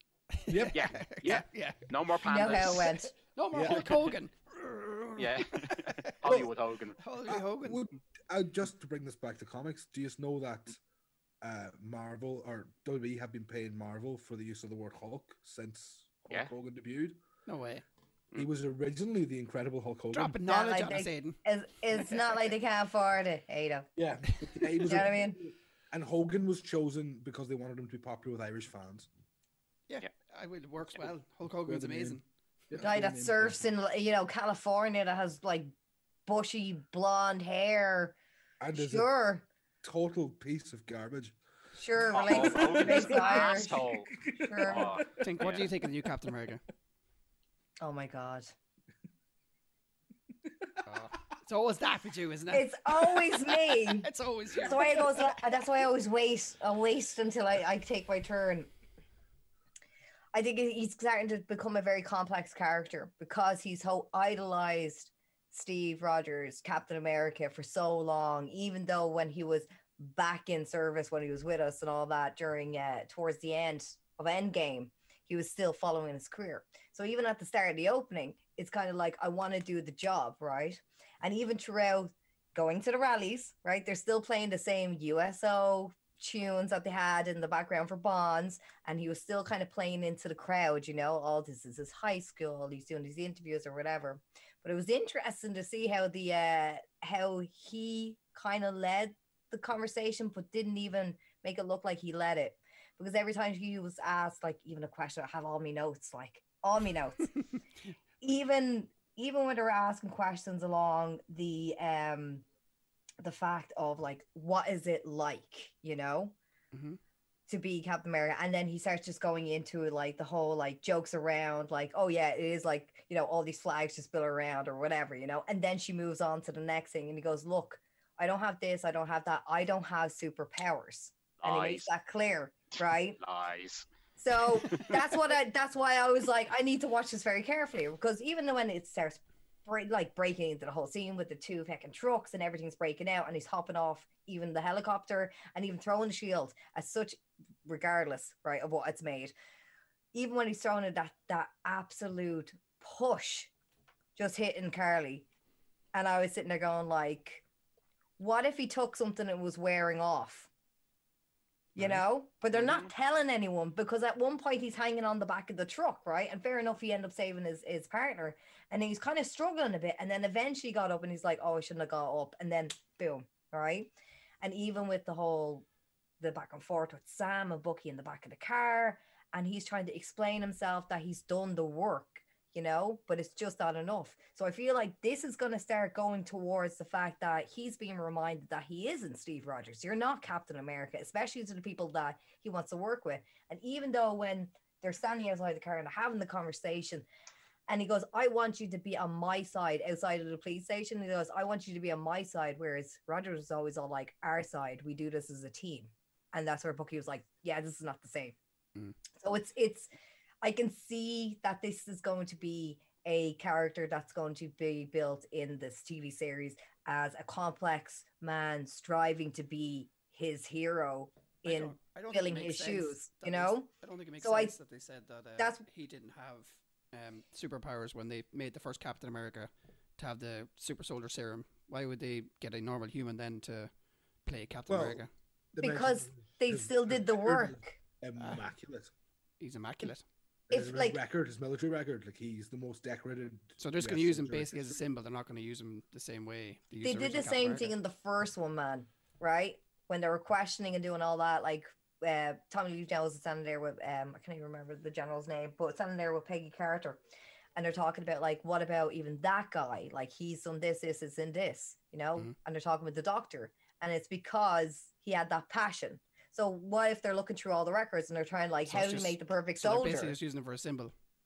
Yep. Yeah, yeah. yeah. No more you know pandas. how it went. No more Yeah. Hulk Hogan. yeah. Hollywood Hogan. Holy Uh, Hogan. would, uh, just to bring this back to comics, do you know that uh, Marvel or WWE have been paying Marvel for the use of the word Hulk since Hulk Yeah. Hogan debuted? no way. He was originally the Incredible Hulk Hogan. Dropping Yeah, knowledge like on they- us, Aiden. It's, it's not like they can't afford it, Ada. Yeah, but yeah, he You was know what I originally- mean? And Hogan was chosen because they wanted him to be popular with Irish fans. I will- It works well. Hulk Hogan's Good man. amazing. Yeah, guy Hogan that named surfs him. in you know California that has like bushy blonde hair. and is a Sure, total piece of garbage. sure, Oh, relates Hogan is relates an to Irish. asshole. Sure. Oh. Oh, Think, what do Yeah. you think of the new Captain America? my god, It's always that with you, isn't it? it's always me. It's always you. That's why I goes. uh, That's why I always wait. I waste until I, I take my turn. I think he- he's starting to become a very complex character because he's ho- idolized Steve Rogers, Captain America, for so long. Even though when he was back in service, when he was with us and all that during uh, towards the end of Endgame, he was still following his career. So even at the start of the opening, it's kind of like I want to do the job, right? And even throughout going to the rallies, right? They're still playing the same USO tunes that they had in the background for Bonds, and he was still kind of playing into the crowd, you know, all this is his high school, he's doing these interviews or whatever. But it was interesting to see how the uh how he kind of led the conversation, but didn't even make it look like he led it. Because every time he was asked, like even a question, I have all my notes, like all my notes even even when they were asking questions along the um the fact of like what is it like you know Mhm. to be captain america and then he starts just going into like the whole like jokes around like oh yeah it is like you know all these flags just spill around or whatever you know and then she moves on to the next thing and he goes look i don't have this i don't have that i don't have superpowers and he makes lies. that clear right Lies. so that's what I. That's why I was like, I need to watch this very carefully because even though when it starts bre- like breaking into the whole scene with the two fucking trucks and everything's breaking out and he's hopping off even the helicopter and even throwing the shield as such, regardless right of what it's made, even when he's throwing it that that absolute push, just hitting Carly, and I was sitting there going like, what if he took something that was wearing off? You Right. know, but they're not telling anyone because at one point he's hanging on the back of the truck, right? And fair enough, he ended up saving his, his partner and then he's kind of struggling a bit. And then eventually he got up and he's like, Oh, I shouldn't have got up. And then boom, right? And even with the whole the back and forth with Sam and Bucky in the back of the car, and he's trying to explain himself that he's done the work you know, but it's just not enough. So I feel like this is going to start going towards the fact that he's being reminded that he isn't Steve Rogers. You're not Captain America, especially to the people that he wants to work with. And even though when they're standing outside the car and having the conversation, and he goes, I want you to be on my side outside of the police station. He goes, I want you to be on my side. Whereas Rogers is always all like, our side, we do this as a team. And that's where Bucky was like, yeah, this is not the same. Mm. So it's, it's, I can see that this is going to be a character that's going to be built in this TV series as a complex man striving to be his hero I in don't- I don't think it filling makes his sense shoes, that you they- know? I don't think it makes So I- sense that they said that uh, that's- he didn't have um, superpowers when they made the first Captain America to have the super soldier serum. Why would they get a normal human then to play Captain Well- America? The Because Mexican They is still did the immaculate. work. Immaculate. He's immaculate. if, his like- record, his military record, like he's the most decorated. So they're just going to US use him soldier. basically as a symbol. They're not going to use him the same way. use they did original the Captain same America. thing in the first one, man. Right when they were questioning and doing all that, like uh, Tommy Lee Jones is standing there with um, I can't even remember the general's name, but standing there with Peggy Carter, and they're talking about like, what about even that guy? Like he's done this, this, this, and this, you know. Mhm. And they're talking with the doctor, and it's because he had that passion. So what if they're looking through all the records and they're trying like So how it's to just- make the perfect So they're soldier? basically just using it for a symbol.